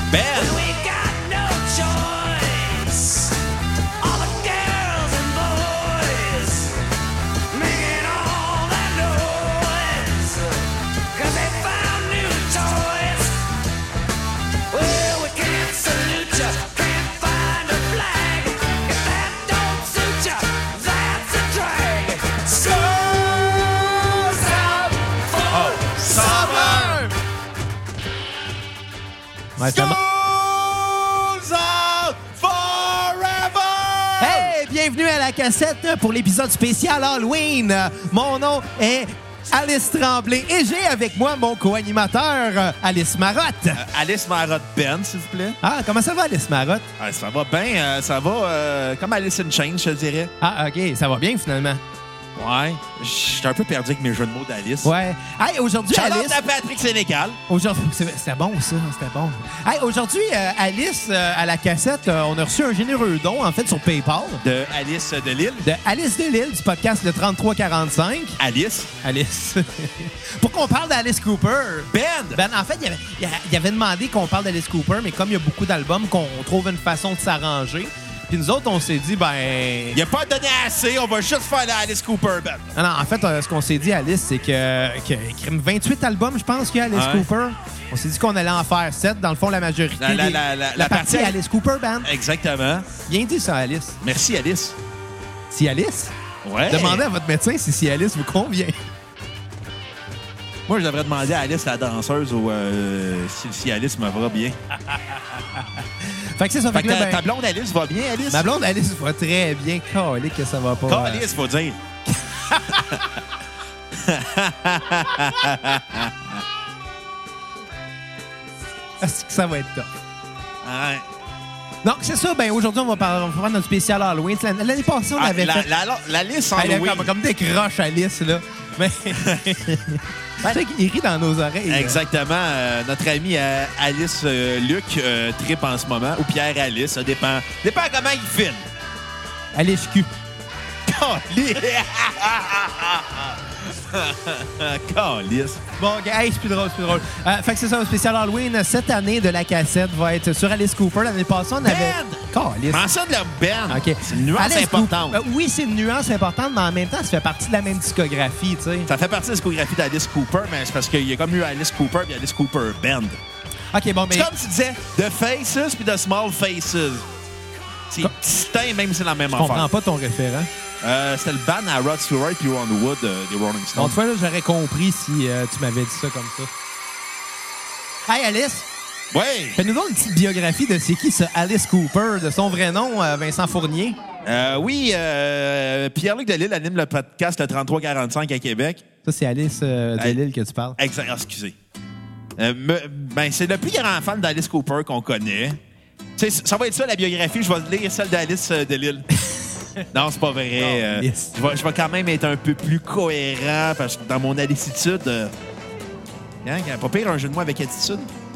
Ben, We got no choice. All the girls and boys making all that noise. 'Cause they found new toys. Well, we can't salute ya, can't find a flag. If that don't suit ya, that's a drag. Schools out for summer. Ouais, je te demande- Schools out forever! Hey, bienvenue à La Cassette pour l'épisode spécial Halloween. Euh, Mon nom est Alice Tremblay et j'ai avec moi mon co-animateur euh, Alice Marotte. Euh, Alice Marotte Ben, s'il vous plaît. Ah, comment ça va Alice Marotte? Ah, ça va bien, euh, ça va euh, comme Alice in Chains, je te dirais. Ah, ok, ça va bien finalement. Ouais, j'étais un peu perdu avec mes jeux de mots d'Alice. Ouais. Hey, aujourd'hui, Charlotte Alice. à Patrick Sénégal. Aujourd'hui, c'est- c'était bon ça, c'était bon. Hey, aujourd'hui, euh, Alice euh, à la cassette, euh, on a reçu un généreux don en fait sur PayPal De Alice de Lille. de Alice Delille du podcast le 3345. Alice. Alice. Pour qu'on parle d'Alice Cooper. Ben! Ben, en fait, il avait, il a- il avait demandé qu'on parle d'Alice Cooper, mais comme il y a beaucoup d'albums, qu'on trouve une façon de s'arranger. Puis nous autres, on s'est dit, ben. Il a pas donné assez, on va juste faire la Alice Cooper, Ben. Ah non, en fait, euh, ce qu'on s'est dit, Alice, c'est que, que crime, 28 albums, je pense, qu'il y a Alice Ouais. Cooper. On s'est dit qu'on allait en faire 7. Dans le fond, la majorité. La- la- des- la- la- la partie, partie- Euh. Alice Cooper Band. Exactement. Bien dit, ça, Alice. Merci, Alice. Si Alice, Ouais. demandez à votre médecin si, si Alice vous convient. Moi, je devrais demander à Alice, la danseuse, ou euh, si, si Alice me va bien. Fait que c'est ça. Fait Fait que que là, ta, ben, ta blonde, Alice, va bien, Alice? ma blonde Alice va très bien. Calique que ça va pas. Pas Alice, faut dire. euh, est-ce que ça va être top? Ouais. Donc, c'est ça. Ben, aujourd'hui, on va parler, on va faire notre spécial Halloween. L'année l'année passée, on Ah, avait la, fait. la, la, la Alice en Elle a Halloween. comme, comme des croches, Alice, là. Mais. Tu sais qu'il rit dans nos oreilles. là. Exactement. euh, notre ami euh, Alice euh, Luc euh, trippe en ce moment, ou Pierre Alice, ça dépend. Dépend comment il filme. Alice Q. Calice. Bon, gars, hey, c'est plus drôle, c'est plus drôle. Euh, fait que c'est ça, le spécial Halloween. Cette année de la cassette va être sur Alice Cooper. L'année passée, on avait. Calice. Mentionne le Ben. OK. C'est une nuance Alice importante. Cooper- euh, oui, c'est une nuance importante, mais en même temps, ça fait partie de la même discographie, tu sais. Ça fait partie de la discographie d'Alice Cooper, mais c'est parce qu'il y a comme eu Alice Cooper et Alice Cooper Band. OK, bon, mais. C'est comme tu disais, The Faces puis The Small Faces. C'est Com- distinct, même si c'est la même Je comprends affaire. pas ton référent. Euh, C'était le band à Rod Stewart puis Ron Wood euh, des Rolling Bon, Stones. tu vois, là, j'aurais compris si euh, tu m'avais dit ça comme ça. Hey, Alice! Ouais. Fais-nous donc une petite biographie de c'est qui ce Alice Cooper, de son vrai nom, euh, Vincent Fournier. Euh, oui, euh, Pierre-Luc Delille anime le podcast Le 3345 à Québec. Ça, c'est Alice euh, Hey. Delille que tu parles. Exa- ah, excusez. Euh, me- ben, c'est le plus grand fan d'Alice Cooper qu'on connaît. Tu sais, ça va être ça, la biographie. Je vais lire celle d'Alice euh, Delille. non, c'est pas vrai. euh, yes. je, vais, je vais quand même être un peu plus cohérent parce que dans mon attitude... euh, hein, pas pire un jeu de mots avec attitude.